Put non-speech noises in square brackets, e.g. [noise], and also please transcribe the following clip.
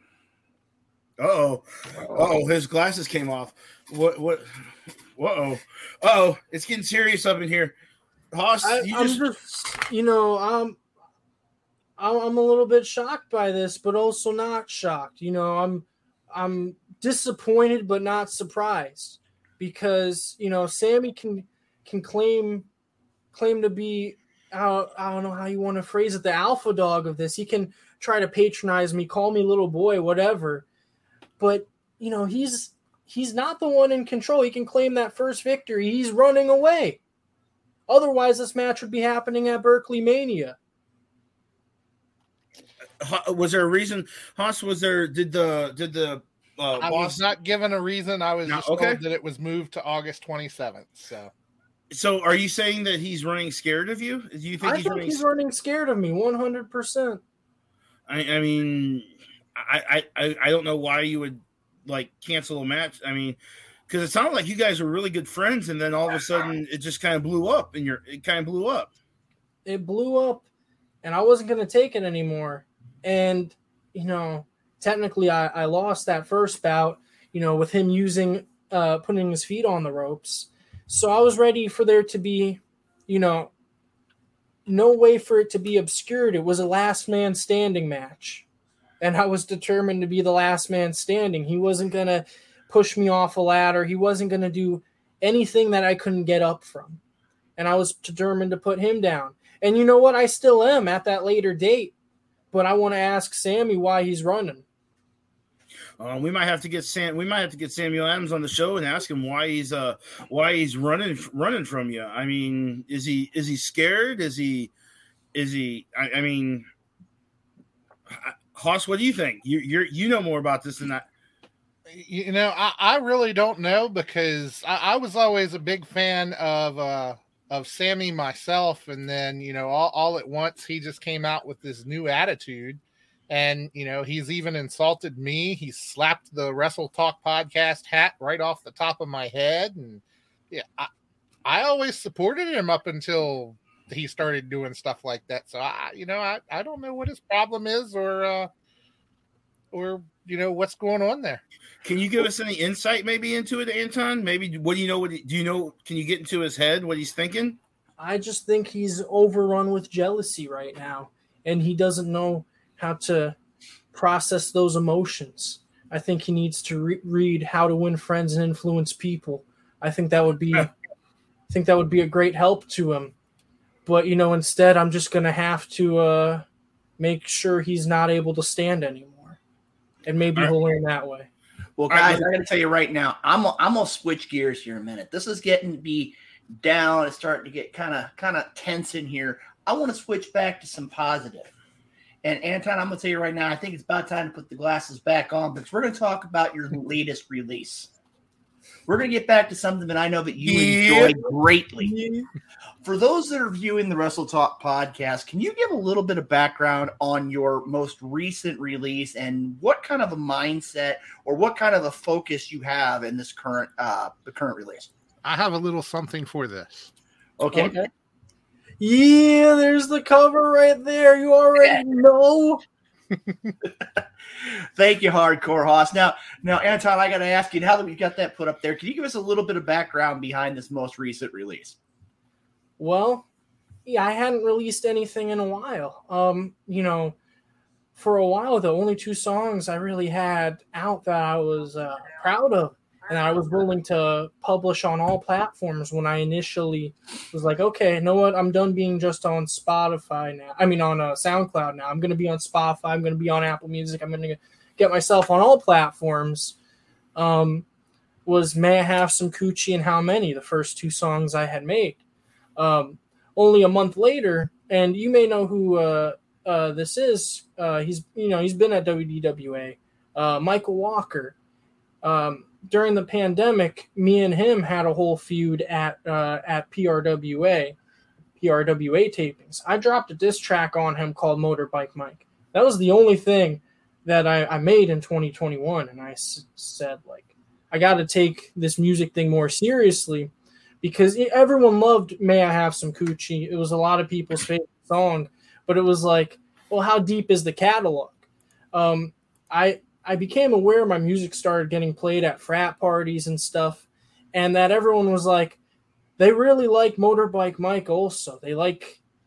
oh, oh, his glasses came off. What? What? Uh-oh. Uh-oh. It's getting serious up in here. Hoss, I, you I'm just, just, you know, um, I'm, I'm a little bit shocked by this, but also not shocked. You know, I'm, I'm disappointed, but not surprised because you know Sammy can can claim claim to be I, I don't know how you want to phrase it the alpha dog of this. He can try to patronize me, call me little boy, whatever. But you know he's he's not the one in control. He can claim that first victory. He's running away. Otherwise, this match would be happening at Berkeley Mania. Was there a reason? Hoss? was there? Did the did the uh, I boss? was not given a reason. I was No, just okay. told that it was moved to August 27th. So So, are you saying that he's running scared of you? Do you think I he's think running? he's running scared of me 100%. I, I mean, I, I I I don't know why you would like cancel a match. I mean, because it sounded like you guys were really good friends, and then all of a sudden it just kind of blew up, and you're it kind of blew up. It blew up and I wasn't going to take it anymore. And, you know, technically I, I lost that first bout, you know, with him using, uh, putting his feet on the ropes. So I was ready for there to be, you know, no way for it to be obscured. It was a last man standing match. And I was determined to be the last man standing. He wasn't going to push me off a ladder. He wasn't going to do anything that I couldn't get up from. And I was determined to put him down. And you know what? I still am at that later date. But I want to ask Sammy why he's running. Uh, we might have to get Sam. We might have to get Samuel Adams on the show and ask him why he's uh why he's running running from you. I mean, is he is he scared? Is he is he? I, I mean, Hoss, what do you think? You you you know more about this than that. you know, I, I really don't know because I, I was always a big fan of uh of Sammy myself, and then you know, all, all at once he just came out with this new attitude, and you know, he's even insulted me. He slapped the Wrestle Talk podcast hat right off the top of my head, and yeah, I, I always supported him up until he started doing stuff like that. So I, you know, I, I don't know what his problem is or uh or you know what's going on there. Can you give us any insight maybe into it, Anton? Maybe what do you know? What do you know? Can you get into his head what he's thinking? I just think he's overrun with jealousy right now, and he doesn't know how to process those emotions. I think he needs to re- read How to Win Friends and Influence People. I think that would be, I think that would be a great help to him. But you know, instead, I'm just gonna have to uh, make sure he's not able to stand anymore, and maybe All right. he'll learn that way. Well, All right, guys, I got to tell you right now, I'm I'm gonna switch gears here a minute. This is getting to be down. It's starting to get kind of kind of tense in here. I want to switch back to some positive. And Anton, I'm gonna tell you right now, I think it's about time to put the glasses back on because we're gonna talk about your [laughs] latest release. We're gonna get back to something that I know that you Yeah. enjoy greatly. For those that are viewing the Wrestle Talk podcast, can you give a little bit of background on your most recent release and what kind of a mindset or what kind of a focus you have in this current uh the current release? I have a little something for this. Okay. Okay. Yeah, there's the cover right there. You already know. [laughs] Thank you, Hardcore Hoss. Now, now, Anton, I got to ask you now that we've got that put up there, can you give us a little bit of background behind this most recent release? Well, yeah, I hadn't released anything in a while. Um, you know, for a while, the only two songs I really had out that I was uh, proud of and I was willing to publish on all platforms when I initially was like, okay, you know what? I'm done being just on Spotify now. I mean, on uh, SoundCloud now. I'm going to be on Spotify. I'm going to be on Apple Music. I'm going to get myself on all platforms. Um, was May I Have Some Coochie and How Many, the first two songs I had made. Um, only a month later, and you may know who uh, uh, this is. Uh, he's you know he's been at WDWA. Uh, Michael Walker. Um, during the pandemic, me and him had a whole feud at uh, at PRWA, PRWA tapings. I dropped a diss track on him called Motorbike Mike. That was the only thing that I, I made in 2021, and I s- said like, I got to take this music thing more seriously because e- everyone loved "May I Have Some Coochie." It was a lot of people's favorite song, but it was like, well, how deep is the catalog? Um, I I became aware my music started getting played at frat parties and stuff, and that everyone was like, they really like Motorbike Mike. Also, they like